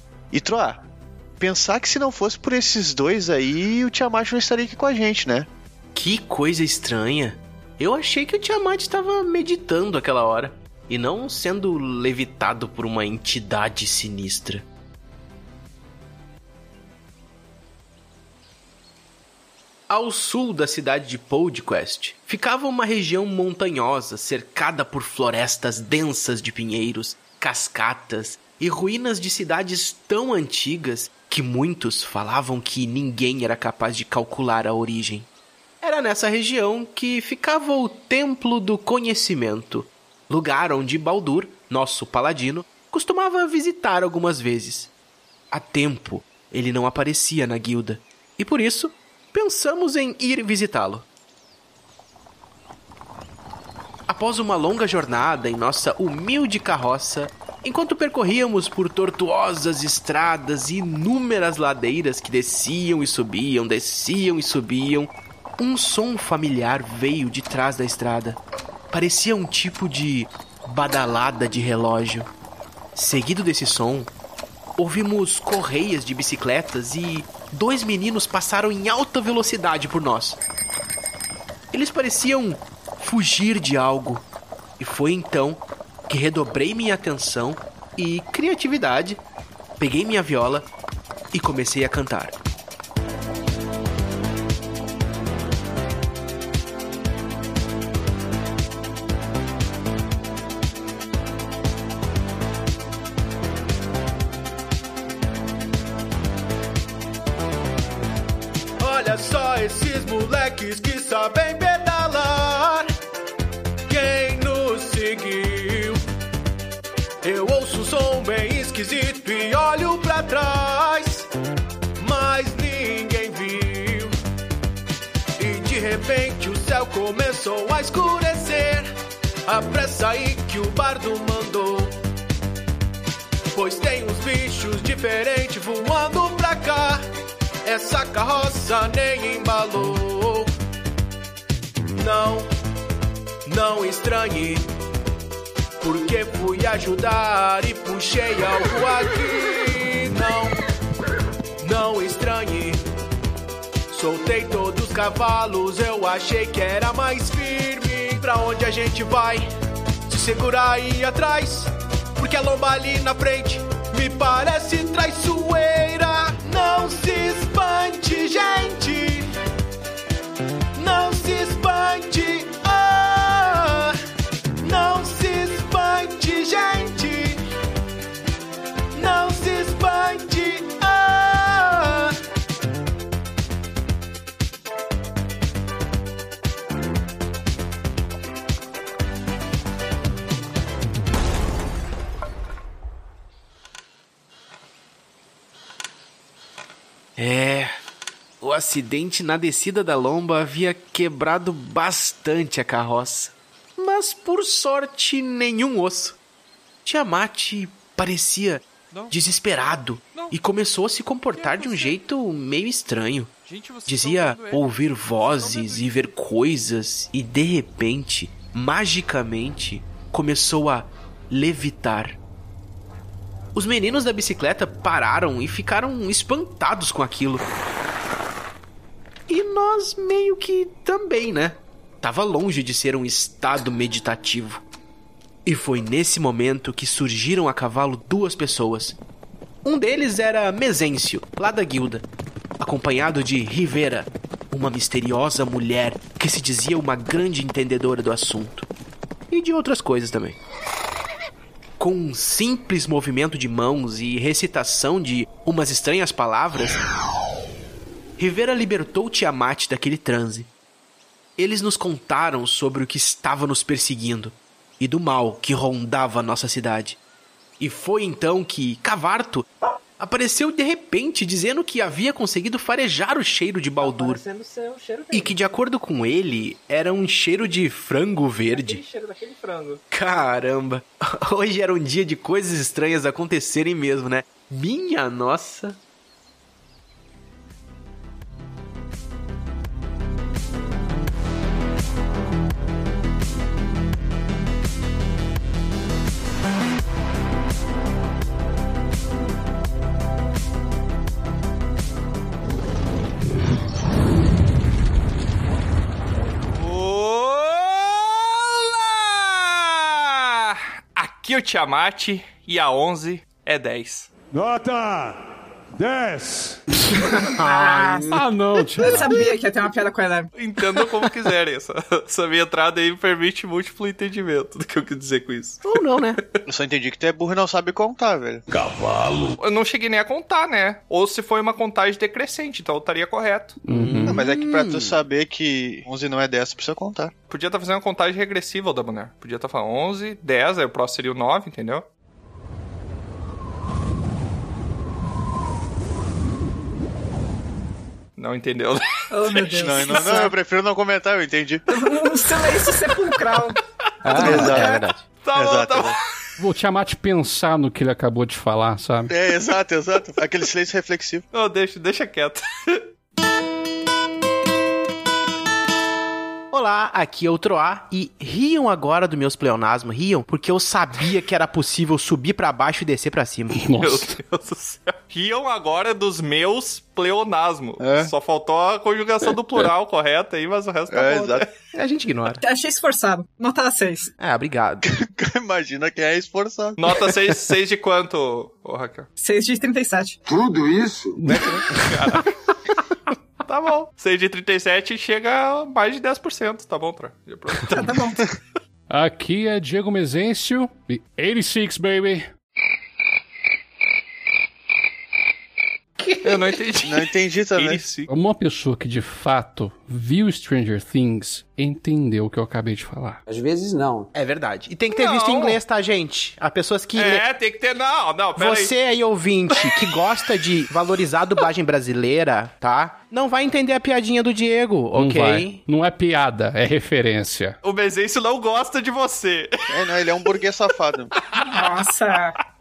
E Troa, pensar que se não fosse por esses dois aí, o Tiamat não estaria aqui com a gente, né? Que coisa estranha. Eu achei que o Tiamat estava meditando aquela hora e não sendo levitado por uma entidade sinistra. Ao sul da cidade de Podquest ficava uma região montanhosa cercada por florestas densas de pinheiros, cascatas e ruínas de cidades tão antigas que muitos falavam que ninguém era capaz de calcular a origem. Era nessa região que ficava o Templo do Conhecimento, lugar onde Baldur, nosso paladino, costumava visitar algumas vezes. Há tempo ele não aparecia na guilda, e por isso pensamos em ir visitá-lo. Após uma longa jornada em nossa humilde carroça, enquanto percorríamos por tortuosas estradas e inúmeras ladeiras que desciam e subiam, desciam e subiam, um som familiar veio de trás da estrada. Parecia um tipo de badalada de relógio. Seguido desse som, ouvimos correias de bicicletas e dois meninos passaram em alta velocidade por nós. Eles pareciam fugir de algo. E foi então que redobrei minha atenção e criatividade, peguei minha viola e comecei a cantar. Olha só esses moleques que sabem pedalar. Quem nos seguiu? Eu ouço um som bem esquisito e olho pra trás, mas ninguém viu. E de repente o céu começou a escurecer. A pressa aí que o bardo mandou. Pois tem uns bichos diferentes voando pra cá. Essa carroça nem embalou. Não, não estranhe, porque fui ajudar e puxei algo aqui. Não, não estranhe. Soltei todos os cavalos, eu achei que era mais firme. Pra onde a gente vai? Se segurar aí atrás, porque a lomba ali na frente me parece traiçoeira. Não se espante, gente. Não se espante, ah, não se espante, gente. Não se espante, ah. É. O acidente na descida da lomba havia quebrado bastante a carroça. Mas por sorte, nenhum osso. Tiamat parecia desesperado e começou a se comportar de um jeito meio estranho. Dizia ouvir vozes e ver coisas e de repente, magicamente, começou a levitar. Os meninos da bicicleta pararam e ficaram espantados com aquilo. E nós meio que também, né? Tava longe de ser um estado meditativo. E foi nesse momento que surgiram a cavalo duas pessoas. Um deles era Mesêncio, lá da guilda, acompanhado de Rivera, uma misteriosa mulher que se dizia uma grande entendedora do assunto. E de outras coisas também. Com um simples movimento de mãos e recitação de umas estranhas palavras, Rivera libertou Tiamat daquele transe. Eles nos contaram sobre o que estava nos perseguindo e do mal que rondava a nossa cidade. E foi então que Cavarto apareceu de repente dizendo que havia conseguido farejar o cheiro de Baldur Parecendo ser o Tá cheiro dele. e que, de acordo com ele, era um cheiro de frango Aquele verde. cheiro daquele frango. Caramba! Hoje era um dia de coisas estranhas acontecerem mesmo, né? Minha nossa! Olá! Aqui é o Tiamat e a 11 é 10. Nota 10! Ah, não, tio. Eu sabia que ia ter uma piada com a Eleve. Entendam como quiserem. Essa, essa minha entrada aí permite múltiplo entendimento do que eu quis dizer com isso. Ou não, né? Eu só entendi que tu é burro e não sabe contar, velho. Eu não cheguei nem a contar, né? Ou se foi uma contagem decrescente, então eu estaria correto. Não, mas é que pra Hum. tu saber que 11 não é 10, tu precisa contar. Podia estar fazendo uma contagem regressiva da mulher. Podia estar falando 11, 10, aí o próximo seria o 9, entendeu? Não entendeu, né? Oh, meu Deus. Não, não, não, eu prefiro não comentar, eu entendi. Um silêncio sepulcral. Ah, exato. é verdade. Tá bom, exato, tá bom. exato. Vou te amar de pensar no que ele acabou de falar, sabe? É, exato, exato. Aquele silêncio reflexivo. Não, deixa, deixa quieto. Olá, aqui é o Troá e riam agora dos meus pleonasmos, riam, porque eu sabia que era possível subir pra baixo e descer pra cima. Meu Nossa. Deus do céu. Riam agora dos meus pleonasmo. É. Só faltou a conjugação do plural correta aí, mas o resto tá É, bom. exato. né? A gente ignora. Achei esforçado. Nota 6. Ah, obrigado. Imagina quem é esforçado. Nota 6, 6 de quanto, ô Raquel? 6 de 37. Tá bom. 6 de 37 chega a mais de 10%, tá bom, Tra? Já pronto. Tá, tá bom. Aqui é Diego Mezencio e 86, baby. Eu não entendi. Não é né? entendi também. Esse- Uma pessoa que de fato viu Stranger Things entendeu o que eu acabei de falar. Às vezes não. É verdade. E tem que ter Não. visto em inglês, tá, gente? Há pessoas que. É, tem que ter. Não, não, pera Você aí. aí, ouvinte, que gosta de valorizar a dublagem brasileira, tá? Não vai entender a piadinha do Diego, ok? Não vai. Não é piada, é referência. O Bezencio não gosta de você. É, não, ele é um burguês safado. Nossa.